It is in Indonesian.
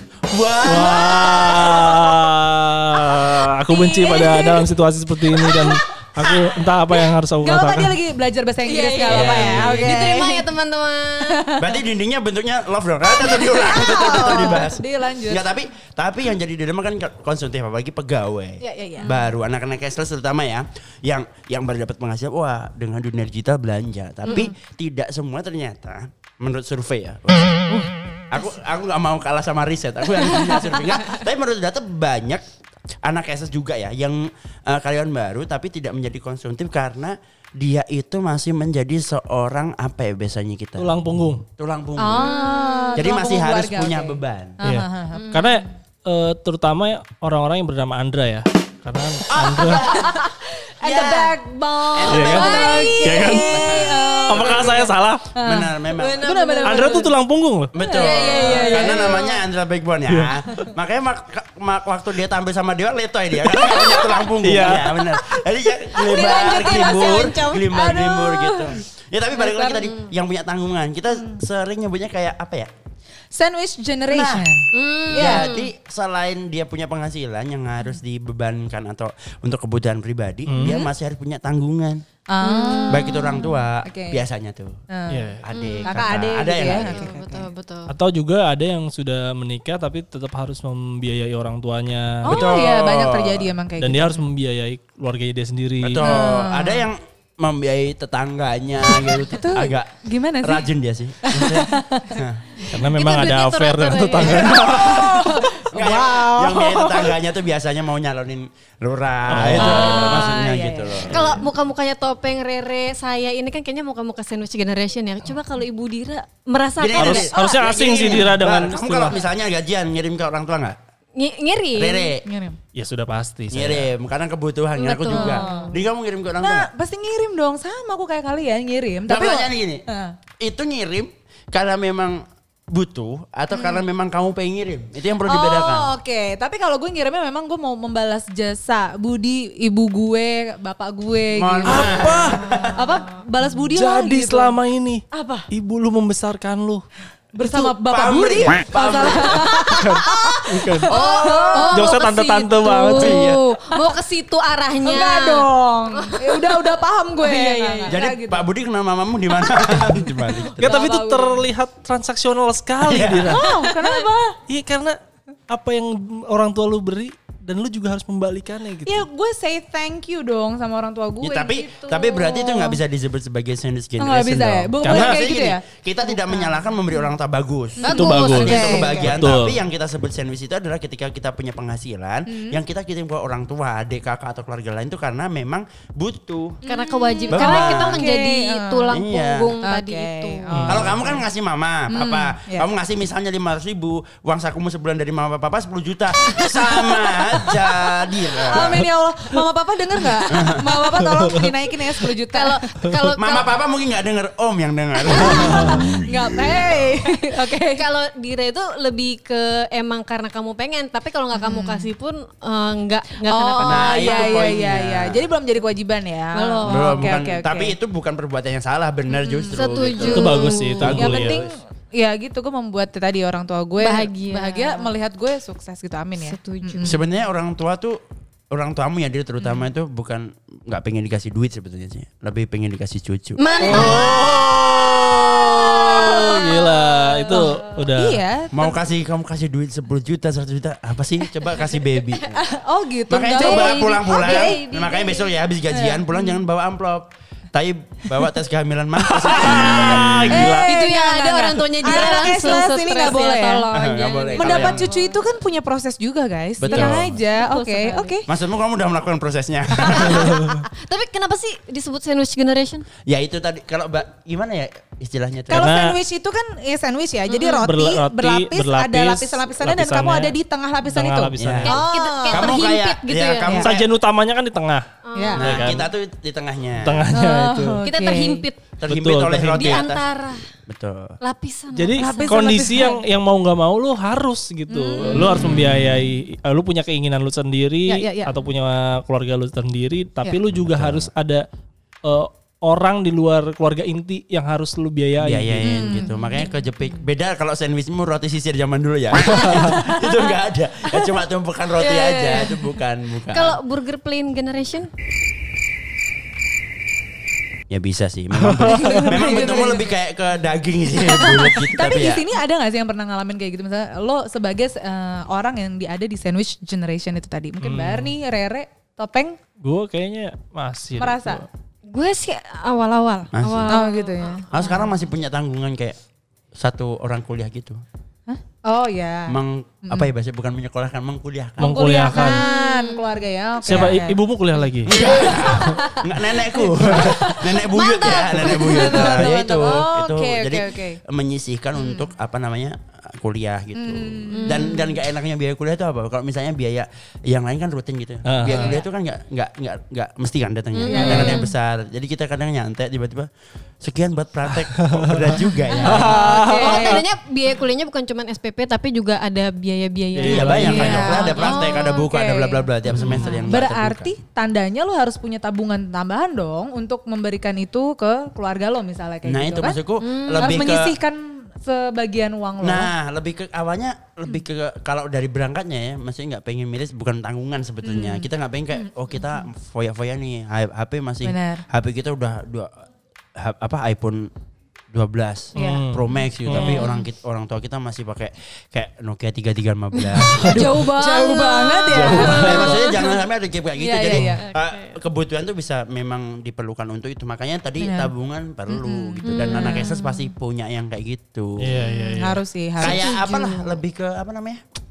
Wah. Wah, Ah, aku benci pada dalam situasi seperti ini dan aku entah apa yang harus aku Gak apa-apa dia katakan. lagi belajar bahasa Inggris Iya, gak apa-apa ya. Oke. Diterima ya teman-teman. Berarti dindingnya bentuknya love dong. Nah, tetap diulang, tetap, tetap dibahas. Dilanjut. Enggak, tapi tapi yang jadi dilema kan konsumtif apalagi pegawai. Iya, iya, iya. Baru anak-anak cashless terutama ya yang yang baru dapat penghasilan wah dengan dunia digital belanja. Tapi tidak semua ternyata menurut survei ya. aku aku nggak mau kalah sama riset. Aku yang punya survei Nggak, Tapi menurut data banyak anak SS juga ya yang eh, karyawan baru tapi tidak menjadi konsumtif karena dia itu masih menjadi seorang apa ya biasanya kita Tulang punggung. tulang punggung. Ah, Jadi tulang masih punggung harus keluarga, punya oke. Ah. beban. Iya. Karena eh, terutama orang-orang yang bernama Andra ya. Karena Oh. Andra. At the backbone. Iya kan? Iya kan? Apakah saya salah? Benar memang. Benar-benar. Andra tuh tulang punggung loh. Betul. Iya, Karena namanya Andra Backbone ya. Makanya mak- mak- waktu dia tampil sama Dewa letoy dia. Karena dia punya tulang punggung. Iya. ya, benar. Jadi dia gelimbang, Dilanjutin, masih gelimbur, oncom. gelimbang, Aduh. gelimbur gitu. Ya tapi balik lagi tadi yang punya tanggungan. Kita Hmm. sering nyebutnya kayak apa ya? Sandwich generation. Hmm, iya. Jadi selain dia punya penghasilan yang harus dibebankan atau untuk kebutuhan pribadi, dia masih harus punya tanggungan. Ah. Baik itu orang tua Hmm. Oke. biasanya tuh. Iya. Adik, Hmm, Kakak, kakak, adik ada gitu yang ya. kayak gitu. Oke, oke. Betul betul. Atau juga ada yang sudah menikah tapi tetap harus membiayai orang tuanya. Oh Betul. iya banyak terjadi emang kayak Dan gitu. dia harus membiayai keluarganya dia sendiri. Betul. Ada yang membiayai tetangganya gitu. Itu Agak gimana sih? rajin dia sih. Maksudnya, nah, Karena memang Kita ada duitnya affair teratur dengan iya. ya. tetangga. enggak, yang- ya, Yang biayai tetangganya tuh biasanya mau nyalonin Oh. lurah itu gitu. maksudnya iya, gitu iya. loh. Kalau muka-mukanya topeng Rere saya ini kan kayaknya muka-muka sandwich generation ya. Coba kalau Ibu Dira merasakan Gini, Harus- gini. ada- harusnya Gini, asing gini, sih gini. Dira Bar, kan. dengan Kamu istilah. kalau misalnya gajian ngirim ke orang tua enggak? Ngi- ngiri. Rere. Ngirim. Ya sudah pasti. Iya. saya. Ngirim karena kebutuhan kan aku Betul. juga. Jadi kamu ngirim ke orang tua? Nah, nggak? pasti ngirim dong. Sama aku kayak kalian ngirim. Tapi Tapi pertanyaan gini, Eh. itu ngirim karena memang butuh atau karena memang kamu pengen ngirim? Itu yang perlu dibedakan. Oh oke, tapi kalau gue ngirimnya memang gue mau membalas jasa budi ibu gue, bapak gue Mohon gitu. maaf. Apa? Apa balas budi lah Jadi gitu. selama ini Apa? ibu lu membesarkan lu. bersama Itu bapak pamri budi. ya? Kalau salah- Oh, Jokesnya mau ke tante-tante situ. banget sih, iya. Mau ke situ arahnya. Enggak dong. Ya udah udah paham gue. Iya, iya, iya. Jadi Pak Budi kenal mamamu di mana? di Bali. Nggak, tapi itu Bapak gue. terlihat transaksional sekali Dira. Oh, kenapa? Iya karena apa yang orang tua lu beri dan lu juga harus membalikannya gitu. Ya gue say thank you dong sama orang tua gue. Ya, tapi gitu. tapi berarti itu nggak bisa disebut sebagai sandwich generation nggak bisa ya? dong. Bu- Karena kayak gitu gini, ya? kita tidak menyalahkan memberi orang tua bagus. Itu Itu bagus. Oke, kebahagiaan, oke. tapi Betul. yang kita sebut sandwich itu adalah ketika kita punya penghasilan, Hmm. yang kita kirim ke orang tua, adik, kakak atau keluarga lain itu karena memang butuh. Karena Bapak. kewajiban. Karena kita Oke, menjadi ah. tulang Iya. punggung Oke, tadi itu. oh. Kalau kamu kan ngasih mama, papa, iya. kamu ngasih misalnya lima ribu, uang sakumu sebulan dari mama papa 10 juta, sama aja Dira. Amin ya Allah. Mama papa denger gak? Mama papa tolong dinaikin ya 10 juta. Kalau kalau Mama papa mungkin nggak denger, om yang denger. Nggak, hey. Oke. Kalau Dira itu lebih ke emang karena kamu pengen, tapi kalau nggak kamu kasih pun eh, nggak nggak Oh, kenapa-napa. Nah, itu iya, iya, iya, poinnya. iya. Jadi belum jadi kewajiban ya? Belum. Belum, Oke, bukan- oke, Hmm, oke. Tapi itu bukan perbuatan yang salah, benar justru. Setuju. gitu. Itu bagus sih, itu iya. Yang aku lihat. penting ya gitu gue membuat tadi orang tua gue Bahagia. bahagia melihat gue sukses gitu amin ya. Setuju. Sebenarnya orang tua tuh orang tuamu ya dia terutama Hmm. itu bukan nggak pengen dikasih duit sebetulnya sih, lebih pengen dikasih cucu. Hmm. Oh, gila, itu udah. Iya. Mau kasih kamu kasih duit 10 juta, 100 juta, apa sih? Coba kasih baby. Oh gitu. makanya enggak. coba Baby. pulang-pulang. Oh, baby. Hmm. makanya besok ya habis gajian pulang jangan bawa amplop. Tapi bawa tes kehamilan mantas. Gila. Eh, Itu yang enggak, ada enggak. orang tuanya dia Anak langsung kelas ini stres ya nggak boleh ya? tolong. Nggak jangan. boleh. Mendapat Kalian. cucu itu kan punya proses juga guys. Betul. Tenang aja. Betul Oke, sekali. oke. Maksudmu kamu udah melakukan prosesnya? Tapi kenapa sih disebut sandwich generation? ya itu tadi kalau Mbak gimana ya istilahnya tuh? Kalau Karena- sandwich itu kan ya sandwich ya. Jadi roti, Berla- roti, berlapis, ada berlapis, lapisan-lapisannya dan kamu lapisannya. ada di tengah lapisan Tengah itu. Iya. lapisannya. Ya. Kayak kita kayak Kamu terhimpit kayak- gitu ya, ya. kamu- Sajian utamanya kan di tengah. Ya. Nah, Ya kan? kita tuh di tengahnya. Tengahnya Oh. itu. Kita Oke. terhimpit Terhimpit Betul, oleh terhimpit. roti di atas. Nah. antara Betul. lapisan. Jadi Lapisan, kondisi lapisan. yang yang mau nggak mau lu harus gitu. Lu harus membiayai eh, lu punya keinginan lu sendiri Hmm. Ya, ya, ya. atau punya keluarga lu sendiri, tapi lu juga harus ada eh, orang di luar keluarga inti yang harus lu biayai. biayain Hmm. gitu. Makanya kejepit. Beda kalau sandwichmu roti sisir zaman dulu ya. itu enggak ada. Ya, cuma tumpukan roti Iya, iya, aja. iya. Itu bukan bukan. kalau burger plain generation ya bisa sih. Memang, Iya, memang bentukmu lebih kayak ke daging sih. bulat gitu. Tapi di ya, sini ada nggak sih yang pernah ngalamin kayak gitu misalnya lo sebagai eh, orang yang di- ada di sandwich generation itu tadi Hmm. mungkin Barney, Rere, Topeng Gue kayaknya masih merasa gue sih awal-awal. Masih. Awal. oh gitu ya. Ah, sekarang masih punya tanggungan kayak satu orang kuliah gitu. Hah? Oh Ah. ya. Meng Hmm. apa ya bahasa bukan menyekolahkan, mengkuliahkan. mengkuliahkan. keluarga ya. oke, Siapa oke. i- ibumu kuliah lagi? Enggak nenekku. nenek buyut ya, Mantap. nenek buyut. Mantap, Nah, ya mantap, itu, mantap. itu. Oke, oke, Jadi oke. Hmm. menyisihkan untuk apa namanya? kuliah gitu. Dan dan gak enaknya biaya kuliah itu apa? Kalau misalnya biaya yang lain kan rutin gitu. Ah. Biaya kuliah itu kan nggak nggak nggak nggak mesti kan Hmm, datangnya. Kadang iya, ada yang besar. Jadi kita kadang nyantai tiba-tiba sekian buat praktek Kok berat juga ya. Oh, tandanya biaya kuliahnya bukan cuma SPP tapi juga ada biaya-biaya. Iya banyak kan. Kalau ada praktek, ada buku, Oke. Hmm. ada bla bla bla tiap semester yang nggak Berarti tandanya lo harus punya tabungan tambahan dong untuk memberikan itu ke keluarga lo misalnya kayak terbuka. Nah, gitu itu kan. maksudku Hmm. harus lebih ke menyisihkan sebagian uang lo. Nah, lebih ke awalnya lebih ke kalau dari berangkatnya ya, masih nggak pengen miris bukan tanggungan sebetulnya. Hmm. Kita nggak pengen kayak oh kita foya-foya nih H- HP masih Benar. HP kita udah dua ha- apa iPhone 12 Iya. Pro Max gitu, tapi orang kita, orang tua kita masih pakai kayak Nokia 3315. jauh banget. Jauh banget ya. Nah, maksudnya jangan sampai ada gap kayak gitu. Iya, iya, Jadi iya. eh, kebutuhan tuh bisa memang diperlukan untuk itu. Makanya tadi Benar. tabungan perlu gitu dan anak SS pasti punya yang kayak gitu Iya, iya, iya. Harus sih, harus. kayak apalah lebih ke apa namanya